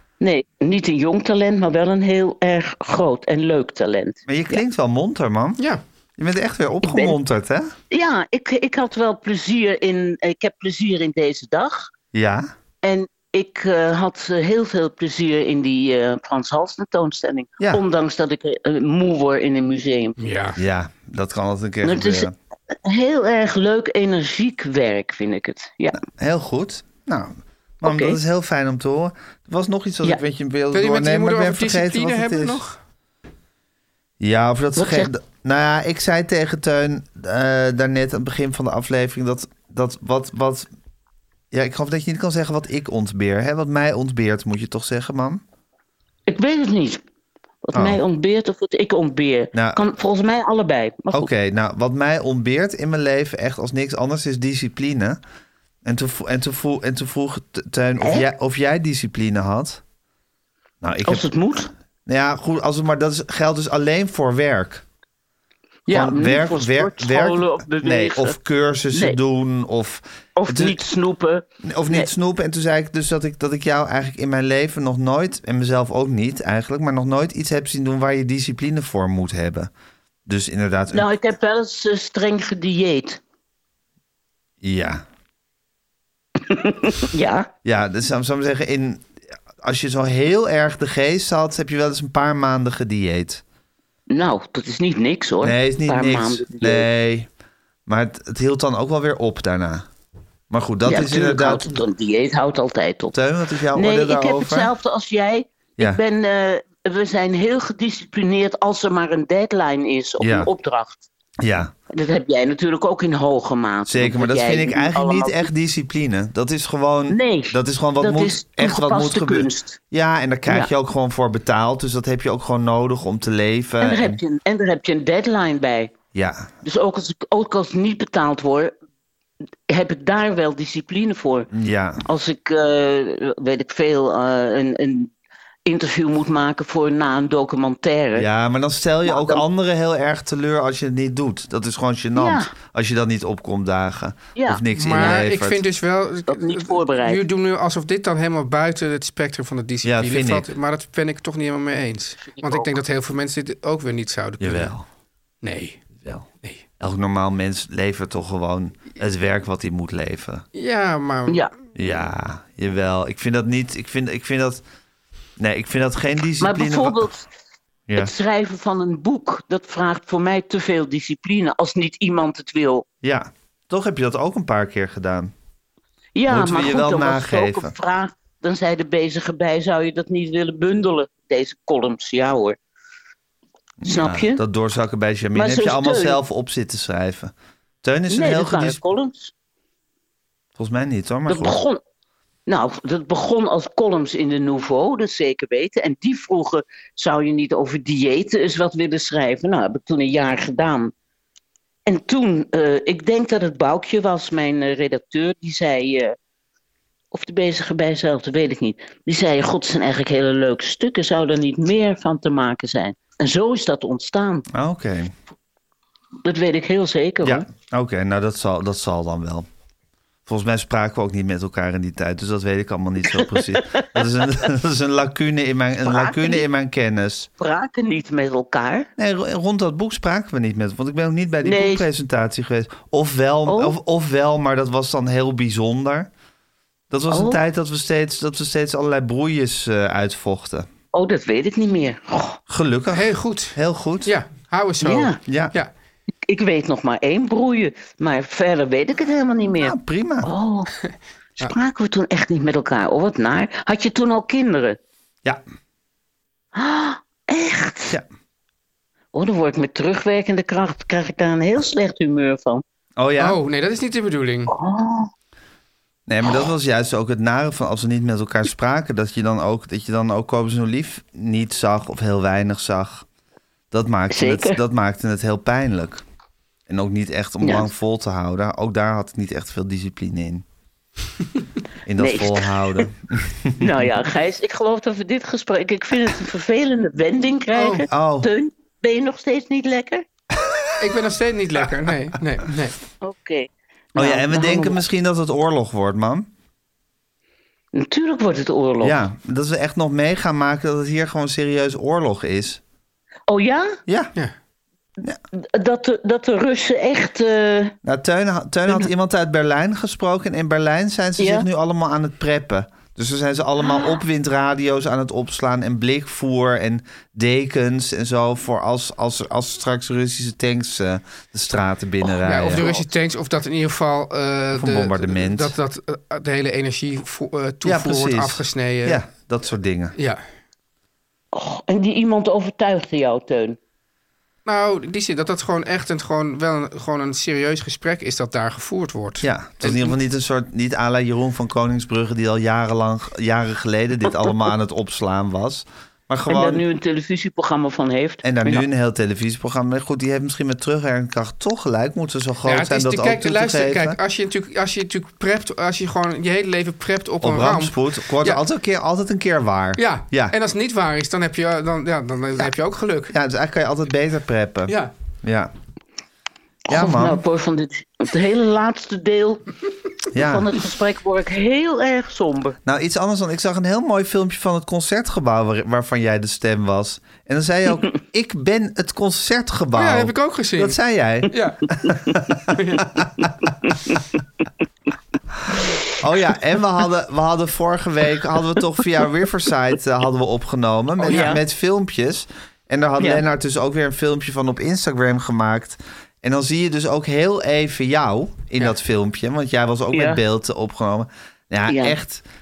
Nee, niet een jong talent, maar wel een heel erg groot en leuk talent. maar je klinkt wel monter, man. Ja. Je bent echt weer opgemonterd, hè? Ja, ik, ik had wel plezier in. Ik heb plezier in deze dag. Ja, En ik eh, had eh, heel veel plezier in die eh Frans Hals tentoonstelling. Ja. Ondanks dat ik eh, moe word in een museum. Ja. ja, dat kan altijd een keer Het is gebeuren. heel erg leuk, energiek werk, vind ik het. Ja. Heel goed. Nou, mam, Oké. dat is heel fijn om te horen. Er was nog iets wat Ja. ik met je wilde Wil je met je doornemen, maar moeder ik ben over vergeten discipline wat het hebben is. nog? Ja, of dat ze Wat geen- zegt- d- Nou ja, ik zei tegen Teun eh, daarnet aan het begin van de aflevering dat, dat wat, wat. Ja, ik geloof dat je niet kan zeggen wat ik ontbeer. Hè? Wat mij ontbeert, moet je toch zeggen, mam? Ik weet het niet. Wat Oh. mij ontbeert of wat ik ontbeer. Nou. kan volgens mij allebei. Maar Oké, goed. nou, wat mij ontbeert in mijn leven echt als niks anders is discipline. En toen, vo- en toen, vo- en toen vroeg T- Teun of jij, of jij discipline had. Nou, ik Als heb, het moet. nou ja, goed, als het, maar dat is, geldt dus alleen voor werk. Ja, Gewoon niet werk, voor werk, sportscholen werk. of nee, bewegen. of cursussen Nee. doen of. Of het is- niet snoepen. Of niet Nee. snoepen. En toen zei ik dus dat ik, dat ik jou eigenlijk in mijn leven nog nooit, en mezelf ook niet eigenlijk, maar nog nooit iets heb zien doen waar je discipline voor moet hebben. Dus inderdaad, een- Nou, ik heb wel eens eh, streng gedieet. ja. Ja, Ja, dus zou zou ik zeggen, in, als je zo heel erg de geest had, heb je wel eens een paar maanden gedieet. nou, dat is niet niks hoor. Nee, is Een niet paar niks. maanden dieet. Nee. Maar het, het hield dan ook wel weer op daarna. Maar goed, dat ja, is tuurlijk houdt inderdaad. het- Een dieet houdt altijd op. Teun, wat is jouw Nee, oordeel ik daarover? heb hetzelfde als jij. Ja. Ik ben, eh, we zijn heel gedisciplineerd als er maar een deadline is of Ja. een opdracht. Ja. Dat heb jij natuurlijk ook in hoge mate. Zeker, maar want dat jij vind ik nu eigenlijk niet allemaal- echt discipline. Dat is gewoon, Nee, dat is gewoon wat dat moet, is echt wat moet toegepaste gebeuren. kunst. Ja, en daar krijg je Ja. ook gewoon voor betaald. Dus dat heb je ook gewoon nodig om te leven. En daar, En- heb je een, en daar heb je een deadline bij. Ja, Dus ook als, ik, ook als ik niet betaald word, heb ik daar wel discipline Mm. voor. ja, Als ik, eh, weet ik veel, eh, een, een interview moet maken voor na een documentaire. ja, maar dan stel je Nou, ook dan- anderen heel erg teleur als je het niet doet. Dat is gewoon gênant Ja. als je dan niet opkomt dagen Ja. of niks Maar inlevert. ik vind dus wel... Dat niet voorbereid. Nu doen we alsof dit dan helemaal buiten het spectrum van de discipline Ja, vind valt. ik. Maar dat ben ik toch niet helemaal mee eens. Want ik denk dat heel veel mensen dit ook weer niet zouden kunnen. Jawel, Nee. wel. nee. Elk normaal mens levert toch gewoon het werk wat hij moet leven. Ja, maar... Ja, Ja, jawel. Ik vind dat niet. Ik vind, ik vind dat. Nee, ik vind dat geen maar discipline. bijvoorbeeld Ja, het schrijven van een boek, dat vraagt voor mij te veel discipline als niet iemand het wil. ja, toch heb je dat ook een paar keer gedaan. Ja, Moeten we maar je goed, wel dan was het ook nageven? een vraag. Dan zei de bezige bij, zou je dat niet willen bundelen, deze columns? Ja hoor. Snap je? Ja, dat doorzakken bij Jamin Maar heb zo je is allemaal Teun. zelf op zitten schrijven. Teun is een nee, heel dat waren gedis... columns. Volgens mij niet hoor, maar Dat goed. begon, nou, dat begon als columns in de Nouveau, dat zeker weten. En die vroegen, zou je niet over diëten eens wat willen schrijven? Nou, heb ik toen een jaar gedaan. En toen, eh, ik denk dat het Boukje was, mijn eh, redacteur, die zei... eh, of de bezige bij zelf, dat weet ik niet. Die zei, god, het zijn eigenlijk hele leuke stukken. Zou er niet meer van te maken zijn? En zo is dat ontstaan. Ah, Oké, Dat weet ik heel zeker. ja. hoor. Oké, nou dat zal, dat zal dan wel. Volgens mij spraken we ook niet met elkaar in die tijd, dus dat weet ik allemaal niet zo precies. dat, is een, dat is een lacune in mijn, een Spraken lacune niet. in mijn kennis. Spraken niet met elkaar. Nee, ro- rond dat boek spraken we niet met. Want ik ben ook niet bij die Nee. boekpresentatie geweest. Ofwel, Oh. of, ofwel, maar dat was dan heel bijzonder. Dat was een Oh. tijd dat we steeds, dat we steeds allerlei broeies eh, uitvochten. Oh, dat weet ik niet meer. Goh, Gelukkig. Heel goed. Heel goed. Ja, hou eens zo. Ja. Ja. ja. Ik weet nog maar één broeien, maar verder weet ik het helemaal niet meer. Ah, prima. Oh, spraken we toen echt niet met elkaar? Oh, wat naar. Had je toen al kinderen? Ja. Ah, echt? Ja. Oh, dan word ik met terugwerkende kracht, krijg ik daar een heel slecht humeur van. Oh ja. Oh, nee, dat is niet de bedoeling. Oh, Nee, maar dat was juist ook het nare van als we niet met elkaar spraken. Dat je dan ook, dat je dan ook Kobus en Lief niet zag of heel weinig zag. Dat maakte, het, Zeker. dat maakte het heel pijnlijk. En ook niet echt om Ja. lang vol te houden. Ook daar had ik niet echt veel discipline in. In dat Nee. volhouden. Oh nou ja, Gijs, ik geloof dat we dit gesprek... Ik vind het een vervelende wending krijgen. Oh, oh. Teun, ben je nog steeds niet lekker? Ik ben nog steeds niet lekker. Nee, nee, nee. Oké. Oh Nou, ja, en we hangen denken misschien dat het oorlog wordt, man. Natuurlijk wordt het oorlog. Ja, dat we echt nog mee gaan maken dat het hier gewoon serieus oorlog is. Oh ja? Ja, Ja. Dat de, dat de Russen echt... eh, nou, Teun, ha- Teun Mhm. had iemand uit Berlijn gesproken. En in Berlijn zijn ze Ja. zich nu allemaal aan het preppen. Dus er zijn ze Ah. allemaal opwindradio's aan het opslaan. En blikvoer en dekens en zo. Voor als, als, als straks Russische tanks eh, de straten binnenrijden. Ja, of de Russische tanks, of dat in ieder geval... eh, een bombardement. Dat, dat eh, de hele energie toevoer wordt precies. afgesneden. Ja, dat soort dingen. ja. Och, en die iemand overtuigde jou, Teun. Nou, in die zin dat dat gewoon echt een, gewoon wel een, gewoon een serieus gesprek is dat daar gevoerd wordt. Ja, het was in ieder geval niet een soort, niet à la Jeroen van Koningsbrugge... die al jarenlang, jaren geleden dit allemaal aan het opslaan was. Maar En daar gewoon, nu een televisieprogramma van heeft. en daar nu Ja. een heel televisieprogramma. Maar goed, die heeft misschien met terugwerkende kracht toch gelijk. Moeten ze zo groot Ja, het zijn is dat de- ook kijk, toe de te luister, geven. kijk, als je natuurlijk, als je natuurlijk prept, als je gewoon je hele leven prept op, Op een ramp. rampspoed wordt Ja. altijd, een keer, altijd een keer waar. Ja. ja. en als het niet waar is, dan heb je, dan, ja, dan, dan heb je ook geluk. Ja, dus eigenlijk kan je altijd beter preppen. Ja. Oh Ja, ja Och, man. Nou, ik word van dit, het hele laatste deel ja. van het gesprek word ik heel erg somber. Nou, iets anders dan. Ik zag een heel mooi filmpje van het concertgebouw waar- waarvan jij de stem was. En dan zei je ook: Ik ben het concertgebouw. Oh ja, heb ik ook gezien. Dat zei jij. Ja. Oh ja, en we hadden, we hadden vorige week hadden we toch via Riverside eh, hadden we opgenomen met, Oh ja. met filmpjes. En daar had Ja. Lennart dus ook weer een filmpje van op Instagram gemaakt. En dan zie je dus ook heel even jou in dat filmpje. Want jij was ook Ja. met beeld eh, opgenomen. Ja, Ja. echt.